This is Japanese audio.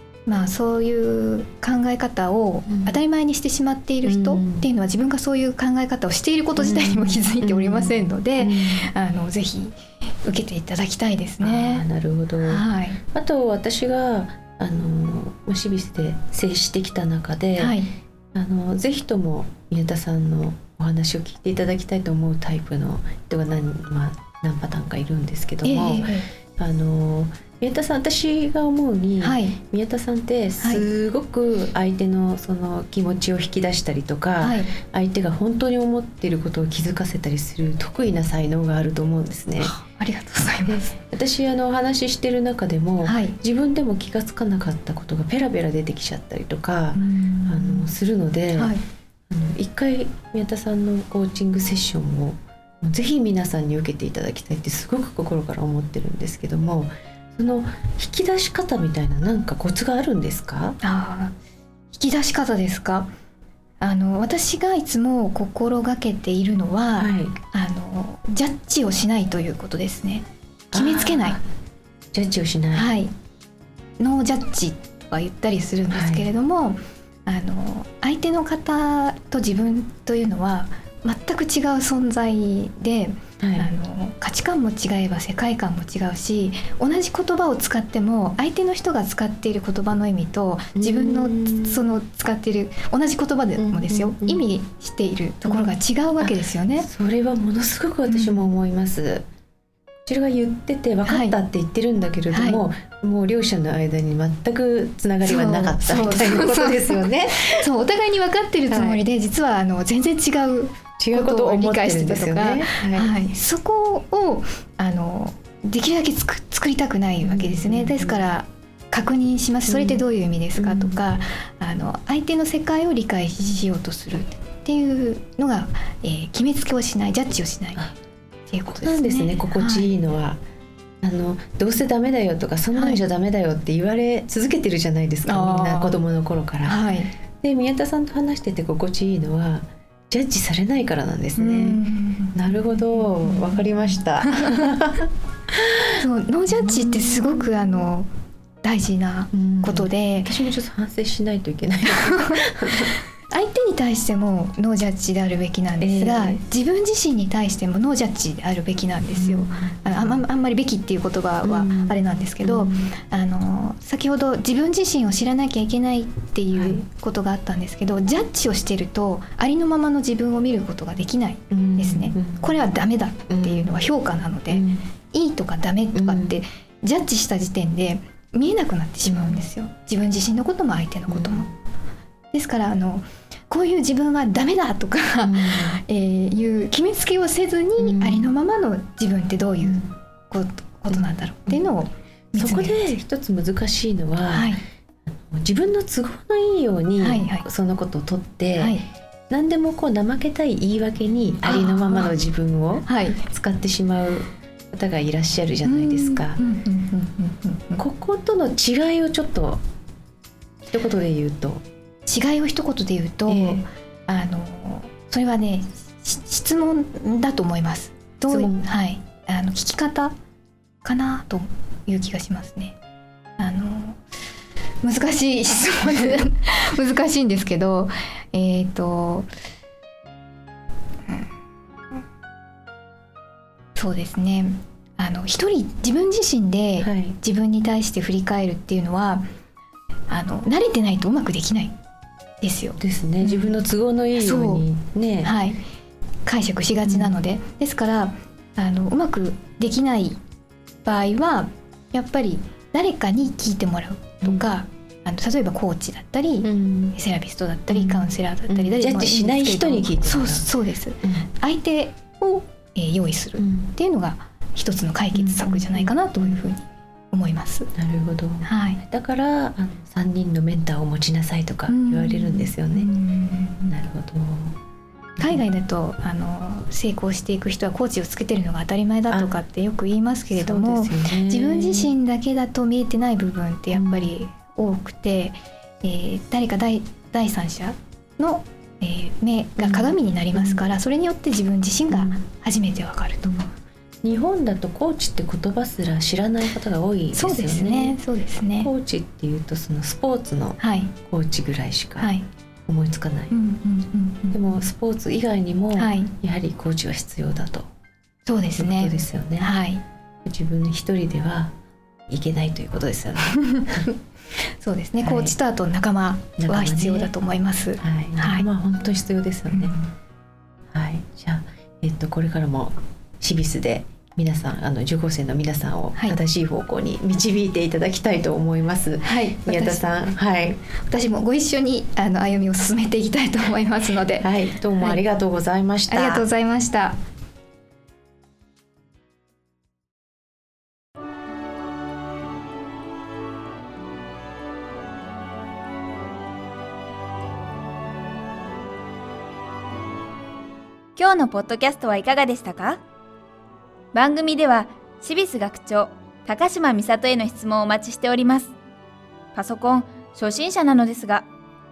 まあそういう考え方をうん。当たり前にしてしまっている人うん。っていうのは自分がそういう考え方をしていること自体にも気づいておりませんので、うん。あのぜひ受けていただきたいですね。なるほど。はい、あと私があのシビスで接してきた中で、はい、あのぜひとも宮田さんのお話を聞いていただきたいと思うタイプの人が何,、まあ、何パターンかいるんですけどえも、えあの宮田さん私が思うに、はい、宮田さんってすごく相手のその気持ちを引き出したりとか、はい、相手が本当に思っていることを気づかせたりする得意な才能があると思うんですね。ありがとうございます。私あのお話ししてる中でも、はい、自分でも気がつかなかったことがペラペラ出てきちゃったりとか、あのするので、はい、あの一回宮田さんのコーチングセッションをぜひ皆さんに受けていただきたいってすごく心から思ってるんですけどもその引き出し方みたいななんかコツがあるんですか？あー引き出し方ですか？あの私がいつも心がけているのは、はい。あのジャッジをしないということですね。決めつけない。ジャッジをしない、はい。ノージャッジとか言ったりするんですけれども、あの相手の方と自分というのは全全く違う存在で、はいあの価値観も違えば世界観も違うし同じ言葉を使っても相手の人が使っている言葉の意味と自分のうんその使っている同じ言葉でもですよ、うんうんうん意味しているところが違うわけですよね。それはものすごく私も思います。こちらが言ってて分かったって言ってるんだけれども、もう両者の間に全くつながりはなかったそうみたいなことですよね。そうお互いに分かってるつもりで、実はあの全然違う違うことを思ってるんですよね。はいはい、そこをあのできるだけつく作りたくないわけですね。うんですから確認します。それってどういう意味ですか、うんとか、あの相手の世界を理解しようとするっていうのが、えー決めつけをしない、ジャッジをしないっていうことですね。なんですね心地いいのは。あのどうせダメだよとかそんなんじゃダメだよって言われ続けてるじゃないですか、あーみんな子供の頃から。はい。はい。で宮田さんと話してて心地いいのはジャッジされないからなんですうね。んなるほどわかりました。そうノージャッジってすごくあの大事なことで、私もちょっと反省しないといけない。相手に対してもノージャッジであるべきなんですが、ええ。自分自身に対してもノージャッジであるべきなんですよ。あのあんまあんまり「べき」っていう言葉はうん。あれなんですけど、うん。あの先ほど自分自身を知らなきゃいけないってはい。いうことがあったんですけど、ジャッジをしてるとありのままの自分を見ることができないうんですね。うん。これはダメだっていうのは評価なので、うん。いいとかダメとかってジャッジした時点で見えなくなってしまうんですよ。自分自身のことも相手のことも。ですからあのこういう自分はダメだとか、えーいう決めつけをせずに、うん。ありのままの自分ってどういうことことなんだろうっていうのを見そこつめる。で一つ難しいのは、はい。自分の都合のいいようにそのことを取って、はい。何でもこう怠けたい言い訳にありのままの自分をはい。使ってしまう方がいらっしゃるじゃないですか。うんうんうんうんうんうん。こことの違いをちょっと一言で言うと、違いを一言で言うと、ええあのそれはねし質問だと思います。どうい質問はいあの聞き方かなという気がしますね。あの難しい質問で 難しいんですけど、えっ、と、うんそうですね。あの一人自分自身ではい自分に対して振り返るっていうのはあの慣れてないとうまくできないですよ。ですね、自分の都合のいいようにね、はい、解釈しがちなので、ですからあのうまくできない場合はやっぱり誰かに聞いてもらうとか、あの例えばコーチだったり、うん。セラピストだったり、うん。カウンセラーだったり、うん。誰でもジャッジしない人に聞いてそうそうです。相手を、えー用意するっうん。ていうのが一つの解決策じゃないかなというふうに思います。なるほど。はい、だからあの3人のメンターを持ちなさいとか言われるんですよね。なるほど。海外だとあの成功していく人はコーチをつけてるのが当たり前だとかってよく言いますけれども、ね自分自身だけだと見えてない部分ってやっぱり多くて、えー誰か第第三者の、えー目が鏡になりますから、それによって自分自身が初めてわかると、日本だとコーチって言葉すら知らない方が多いですよね。そうですね。そうですね。コーチっていうとそのスポーツのはい。コーチぐらいしかはい。思いつかない。でもスポーツ以外にもはい。やはりコーチは必要だと。そうですね。ですよね。はい。自分一人ではいけないということですよね。そうですね、はい。コーチとあと仲間は必要だと思います、はい。はい。まあ本当に必要ですよね。はい。じゃあえっとこれからもシビスで皆さんあの受講生の皆さんをはい。正しい方向に導いていただきたいと思います。はい。宮田さん、はい、私もご一緒にあの歩みを進めていきたいと思いますので、はい、どうもありがとうございました。ありがとうございました。今日のポッドキャストはいかがでしたか？番組では、シビス学長、高島美里への質問をお待ちしております。パソコン、初心者なのですが、